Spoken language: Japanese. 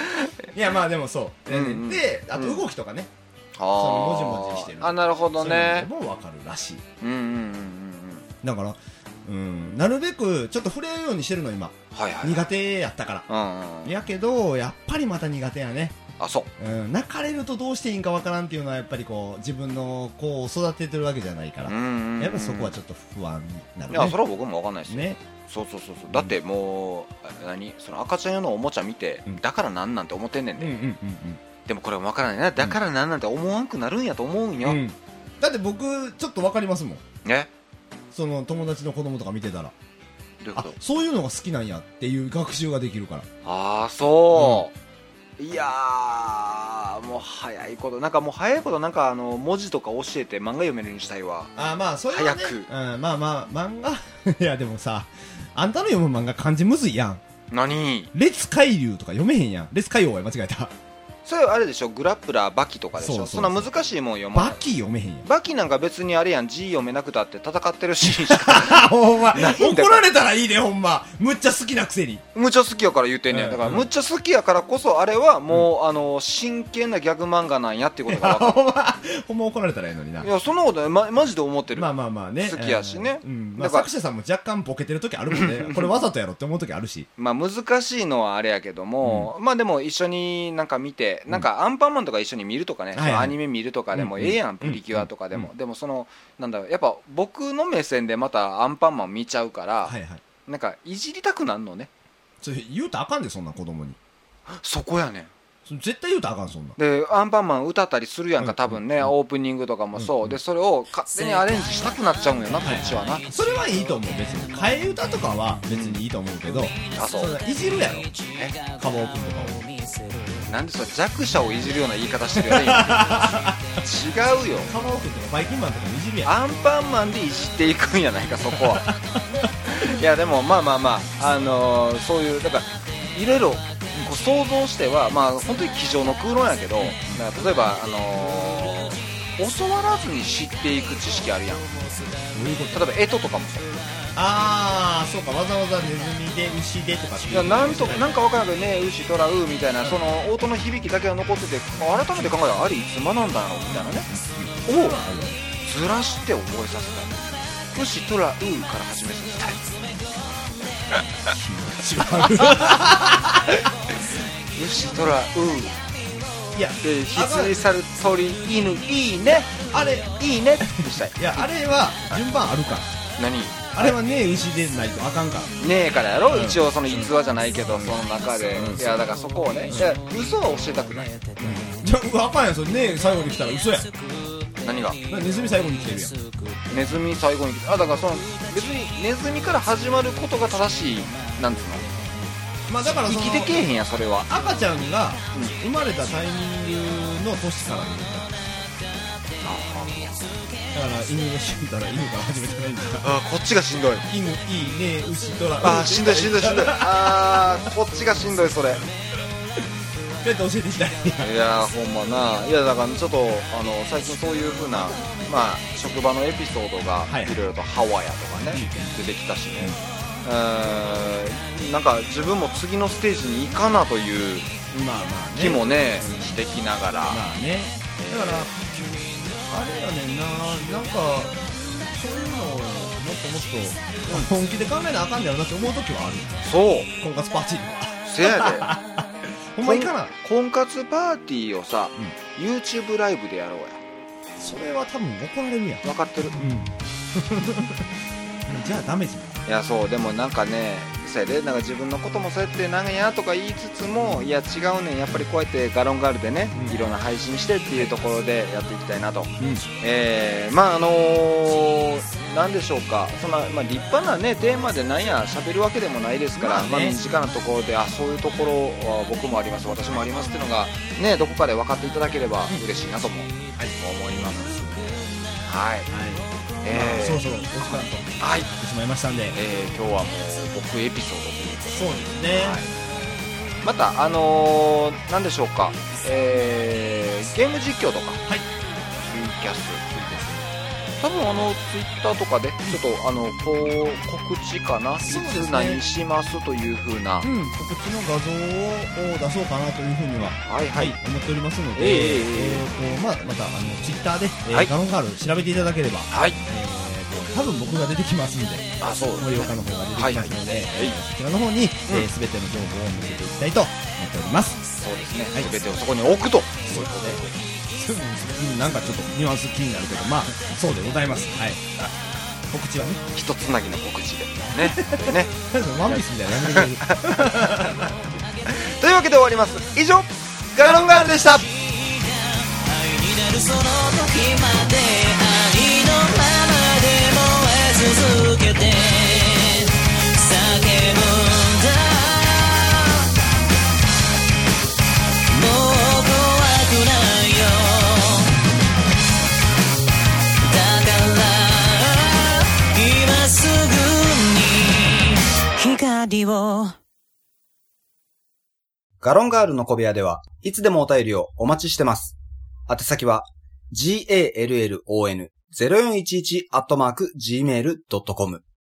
いやまあでもそう、うんうんであと動きとかね、あーもじもじしてるあなるほどそういうねのでも分かるらしいうんうんうんうんだからうんなるべくちょっと触れるようにしてるの今うんはいはい苦手やったからうんうんやけどやっぱりまた苦手やね、あそううん、泣かれるとどうしていいんかわからんっていうのはやっぱりこう自分の子を育ててるわけじゃないから、やっぱそこはょちょっと不安になるいねやそれは僕も分かんないですよねそうそうそうそうだってもうあ何その赤ちゃん用のおもちゃ見てうんだからなんなんて思ってんねんうんうんでうんでもこれは分からないなだからなんなんて思わんくなるんやと思うんうん、うよん、だって僕ちょっとわかりますもんねその友達の子供とか見てたらどういうこあとそういうのが好きなんやっていう学習ができるからああそういやーもう早いことなんかもう早いことなんかあの文字とか教えて漫画読めるようにしたいわあまあそれはね早くうん、まあまあ漫画 いやでもさあんたの読む漫画漢字むずいやん何列海流とか読めへんやん列海王は間違えたそれあれでしょグラップラーバキとかでしょそうそうそうそんな難しいもん読まバないキ読めへんやんバキなんか別にあれやん字読めなくたって戦ってる シーンしかあほんまなんで怒られたらいいでほんまむっちゃ好きなくせにむっちゃ好きやから言ってんねうんんだからむっちゃ好きやからこそあれはもう、あの真剣なギャグ漫画なんやっていうことが分か ほんまほんま怒られたらいいのになるいやそんなことないまマジで思ってる、まあまあまあね好きやしねうんまあ、だから作者さんも若干ボケてる時あるもんねこれわざとやろって思う時あるしまあ難しいのはあれやけども、まあでも一緒になんか見て、なんかアンパンマンとか一緒に見るとかね、はいはいそのアニメ見るとかでもうんうんええやん、プリキュアとかでも、でもそのなんだろうやっぱ僕の目線でまたアンパンマン見ちゃうから、はいはいなんかいじりたくなんのねそれ言うたらあかんでそんな子供にそこやねんそれ絶対言うたらあかんそんなでアンパンマン歌ったりするやんうんか多分ね、オープニングとかもそう、うんうんでそれを勝手にアレンジしたくなっちゃうんやなこっちはな、それはいいと思う別に替え歌とかは別にいいと思うけどあそうれいじるやろカバオくんとかをなんでそれ弱者をいじるような言い方してるよね 今違うよカバオくんとかバイキンマンとかもいじるやんアンパンマンでいじっていくんやないかそこ はいやでもまあまあまああのーそういうだからいろいろこう想像してはまあ本当に机上の空論やけどだから例えばあのー教わらずに知っていく知識あるやん例えば干支とかもそうああそうかわざわざネズミで牛でとかっていうやなんとなんかわからんけどね「うしとらう」みたいなその音の響きだけが残ってて改めて考えたらあれいつ学んだのみたいなねをずらして覚えさせたいプシトラウーから始めさせたいプシトラウー いやで「ひついさる鳥犬いいねあれいいね」ってしたいいやあれは順番あるから何あれはね牛でないとあかんからねえからやろ、一応その逸話じゃないけど、その中で、いやだからそこをね、いや嘘は教えたくないじゃあうわあかんやんそれね最後に来たら嘘やん何がなんかネズミ最後に来てるやんネズミ最後に来たあだからその別にネズミから始まることが正しいなんていうまあだからのその生きてけえへんやそれは赤ちゃんがうん生まれたタイミングの年から見るだから犬が死んだら犬から始めてないんだからあこっちがしんどい犬いいね牛トラあーしんどいしんどいしんどいあーこっちがしんどいそれだって教えてきたらいいやいやんーほんまないやだからちょっとあの最近そういう風なまあ職場のエピソードがはいいろいろとハワイやとかね、出てきたしね、うーんなんか自分も次のステージに行かなというまあまあね気もねしてきながら、まあねだからあれやねんななんかそういうのをもっともっと本気で考えなあかんねやろなって思う時はあるそう婚活パーティーとかせやでほんまいいかな婚婚活パーティーをさ、YouTube ライブでやろうやそれは多分怒られるやん分かってるうんじゃあダメじゃいやそうでもなんかねそやでなんか自分のこともそうやってなんやとか言いつつもいや違うねんやっぱりこうやってガロンガールでね、うんいろんな配信してっていうところでやっていきたいなと、ん、うん、えー、まああのー、なんでしょうかそんな、まあ、立派なねテーマでなんや喋るわけでもないですから、ままああね身近なところであそういうところは僕もあります私もありますっていうのがねどこかで分かっていただければ嬉しいなとも、思いますはい、はい、えーそろそろお時間とはいなってしまいましたんでえー今日はもう僕エピソードというそうですねはいまたあのー、何でしょうか、えー、ゲーム実況とか、はいツイキャス多分あのツイッターとかでちょっとあのこう告知かな、いつそうですね何しますというふうな、うん告知の画像を出そうかなというふうにははいははいい、思っておりますのえで、えええーとまあ、またあのツイッターで、えーはいガロンガール調べていただければ、はいえーと多分僕が出てきますんであそう盛岡の方が出てきはますので、いはいえーそちらの方に、えー全ての情報を載せていきたいと思っておりますそうですね、はい全てをそこに置くとそういうことでうんなんかちょっとニュアンス気になるけどまあそうでございますはいあ告知はね一つなぎの告知でねでねワンピースみたいなのやめてくれるというわけで終わります以上ガロンガールでした今すぐに光をガロンガールの小部屋では、いつでもお便りをお待ちしてます。宛先は、gallon0411-gmail.com。